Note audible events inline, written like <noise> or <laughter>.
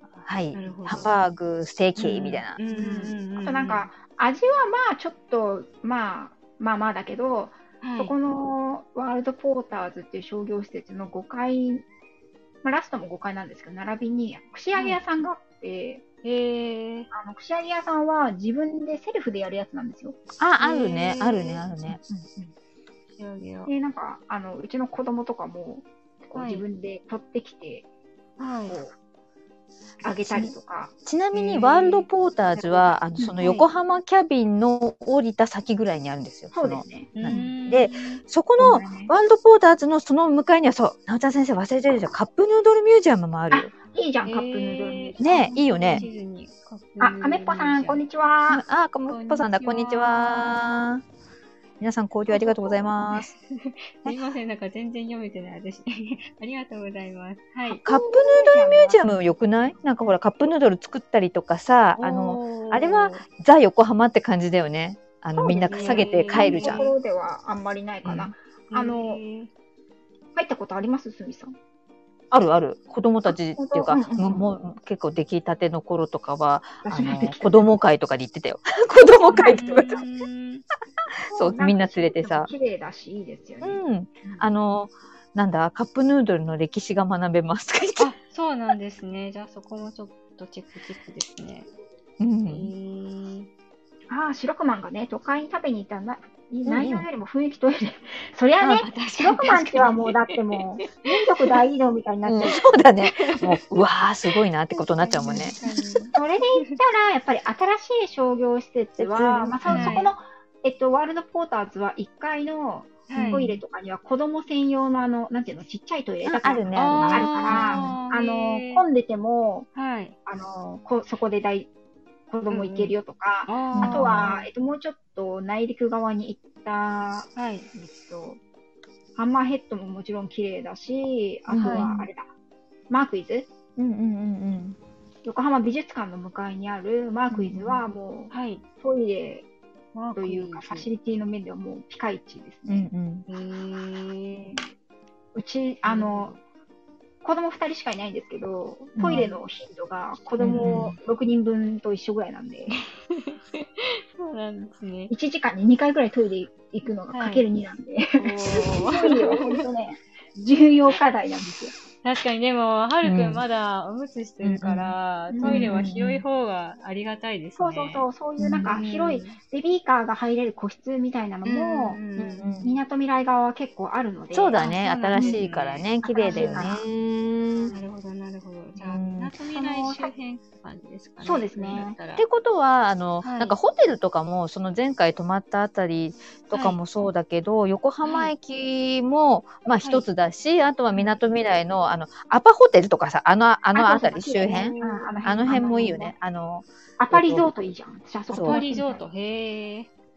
はいな。るほど。ハンバーグ、ステーキみたいなう。んうんうん。あとなんか、味はまあちょっと、まあ、まあまあだけど、はい、そこのワールドポーターズっていう商業施設の5階、まあ、ラストも5階なんですけど、並びに串揚げ屋さんがあって、へえ。あの串揚げ屋さんは自分でセルフでやるやつなんですよ。あ、あるねへ、ーあるね、あるね。仕上げをで、なんか、あのうちの子供とかも、こうはい自分で取ってきて、はいこ。う、あげたりとか。ちなみへに、ーワールドポーターズは、あの、うんそのはい横浜キャビンの降りた先ぐらいにあるんですよ。そうそでのすね。うでで、そこの、ワールドポーターズのその向かいには、そう、なおちゃん先生忘れてるじゃん。カップヌードルミュージアムもあるよ。いいじゃん、カップヌードルに。ねいいよね地図にカップあ、アメッポさん、こんににちは。あ、あかもっぽさんだ、ここんんににちちはは。皆さん、交流ありがとうございます。すいません、なんか全然読めてない私。 <laughs> ありがとうございます。はい。カップヌードルミュージアム良くないなんかほら、カップヌードル作ったりとかさ、あの、おーあれは、ザ・横浜って感じだよね。あの、そうみですんねな下げて帰るじゃんと。ころではあんまりないかな。うんあのへー入ったことありますすみさん。あるある。子供たちっていうか、あ本当うんもううんもう結構出来たての頃とかは、あ私も入ってのき、た子供会とかに行ってたよ。 <laughs> 子供会とか。うーんそうみんな連れてさなんか綺麗だし、いいですよね。うん。あの、なんだ、カップヌードルの歴史が学べますとか言ってあ、そうなんですね。じゃあそこもちょっとチェックチェックですね。うん。ああ、白クマンがね、都会に食べに行ったなうん内容よりも雰囲気とい <laughs> で、そりゃあ、ね、確かに白クマンちはもうだってもう、民族大移動みたいになっうちゃんう。 <laughs> そうだね。もう、うわー、すごいなってことになっちゃうもんね。確かそれで言ったら、やっぱり新しい商業施設は、まあ、そはいそこの、えっと、ワールドポーターズは1階のはいトイレとかには子供専用のあの、なんていうの、ちっちゃいトイレああるねああるから、あーあのへ、ー混んでても、はい。あの、こそこで大子供行けるよとか、ああとは、、えっと、もうちょっと内陸側に行った、はい。えっと、ハンマーヘッドももちろん綺麗だし、あとははいあれだ、マークイズうんうんうん横浜美術館の向かいにあるマークイズはもはい。うトイレワーというかファシリティの面ではもうピカイチですうん。うんうね。ん。へーうち、あの、子供2人しかいないんですけど、トイレの頻度が子供6人分と一緒ぐらいなんで、そうなんですね。 1時間に2回ぐらいトイレ行くのがかける2なん <laughs> で、おートイ <laughs> レは本当ね、重要課題なんですよ。確かにでも、はるくうんんまだおむつしてるから、うんトイレは広い方がありがたいですね。そうそうそう、そういうなんかうん広いベビーカーが入れる個室みたいなのも、うんうんうんみなとみらい側は結構あるので、そうだね、あそうなんです新ねしいからね、綺麗だよね。なるほど、なるほど。じゃあ、うんみなとみらい周辺って感じですかね。そうですねだったらってことはあの、はいなんかホテルとかもその前回泊まったあたりとかもそうだけど、横浜駅も、まあ一つだし、あとはみなとみらいのあのアパホテルとかさあのあのあたり周辺、うんあのあの辺もいいよね。あのアパリゾートいいじゃん。私あそアこパリゾート、へえ。ね